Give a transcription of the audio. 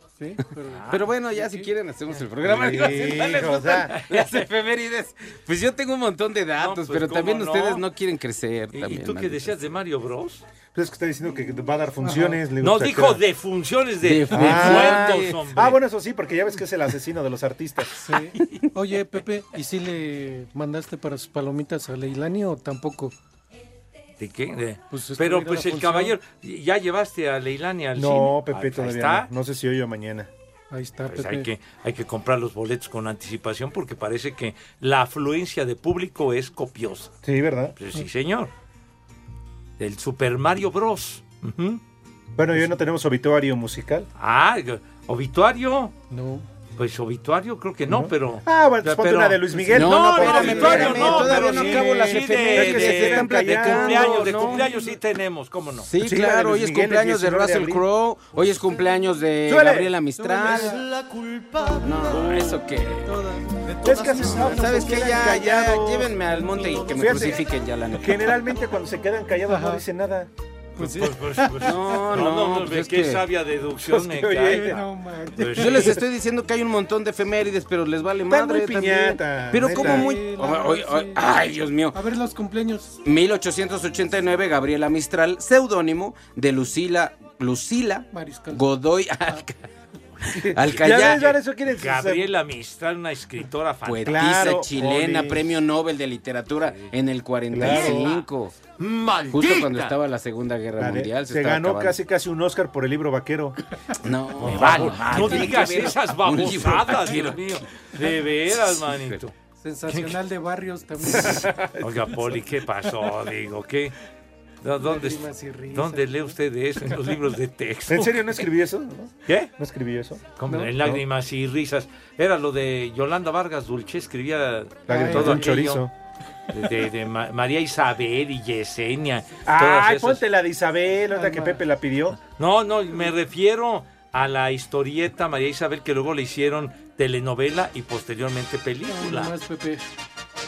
Sí, pero- Pero bueno, ya si quieren hacemos el programa. Sí, Digo, si no les o gustan sea. las efemérides. Pues yo tengo un montón de datos, pues, pero ¿cómo también no? ustedes no quieren crecer. ¿Y- ¿Y también, tú qué maldita decías de Mario Bros? Pues es que está diciendo que va a dar funciones. le No, gusta dijo que- de funciones de, De de Ah, muertos, hombre. ah, bueno, eso sí, porque ya ves que es el asesino de los artistas. Sí. Oye, Pepe, ¿y si le mandaste para sus palomitas a Leilani o tampoco? ¿De qué? De- Pues es que Pero era pues una el función. caballero, ya llevaste a Leilani al cine. No, Pepe, Ahí todavía está. no. No sé si hoy o mañana. Ahí está, Pues Pepe. hay que, hay que comprar los boletos con anticipación porque parece que la afluencia de público es copiosa. Sí, ¿verdad? Pues sí, señor. El Super Mario Bros. Ujú. Bueno, y hoy no tenemos obituario musical. Ah, obituario. No. Pues obituario creo que no, pues pero... Ah, bueno, entonces ponte Pero- una de Luis Miguel. No, No, no, pero espérame, obituario espérame, no, todavía pero no sí, acabo las sí, de- efemérides. es que se están De platicando, cumpleaños, de ¿no? cumpleaños sí tenemos, ¿cómo no? Sí, Sí, la de claro, hoy Luis es Miguel, el cumpleaños de 19 de Russell abril. Crowe, hoy es cumpleaños de ¡Súbele! Gabriela Mistral. la culpa. No, eso qué. Es que así no, ¿Sabes se qué? quedan Ya, ya, callados. llévenme al monte y que me Fíjate. crucifiquen ya la neta. Generalmente cuando se quedan callados no dicen nada. Pues, pues, pues, pues. No, no, pues ve es qué que- sabia deducción me que, oye, cae. no Pues Yo sí. les estoy diciendo que hay un montón de efemérides, pero les vale Están madre muy también. piñata, Pero neta. como muy... Sí, la Ay, ay, verdad, ay, sí. ay, Dios mío. A ver los cumpleaños. 1889, Gabriela Mistral, seudónimo de Lucila, Lucila Mariscal. Godoy Alca- Ya Alcayá. Ah. ves, ahora eso quieren Gabriela Mistral, una escritora fantástica. Poetisa Claro, chilena, Olis. premio Nobel de literatura en el 45. Justo cuando estaba la Segunda Guerra Vale, Mundial. se, estaba ganó acabando. casi casi un Oscar por el libro vaquero. No, no tiene digas que ver esas un libro babosadas, vaquero. Dios mío. De veras, manito. Sensacional de barrios también. Oiga, Poli, ¿qué pasó? Digo, ¿qué? ¿Dó- ¿Dónde, Lágrimas y risas. ¿Dónde lee usted de eso en los libros de texto? ¿En serio no escribí eso? ¿No, ¿Qué? ¿No escribí eso? Como No, en no. lágrimas y risas. Era lo de Yolanda Vargas Dulce, escribía Lágrimas todo de un aquello chorizo. De, de Ma- María Isabel y Yesenia. todas Ay, esas. ponte la de Isabel, la que Alma. Pepe la pidió. No, no, me refiero a la historieta María Isabel que luego le hicieron telenovela y posteriormente Ay, película. nomás, Pepe.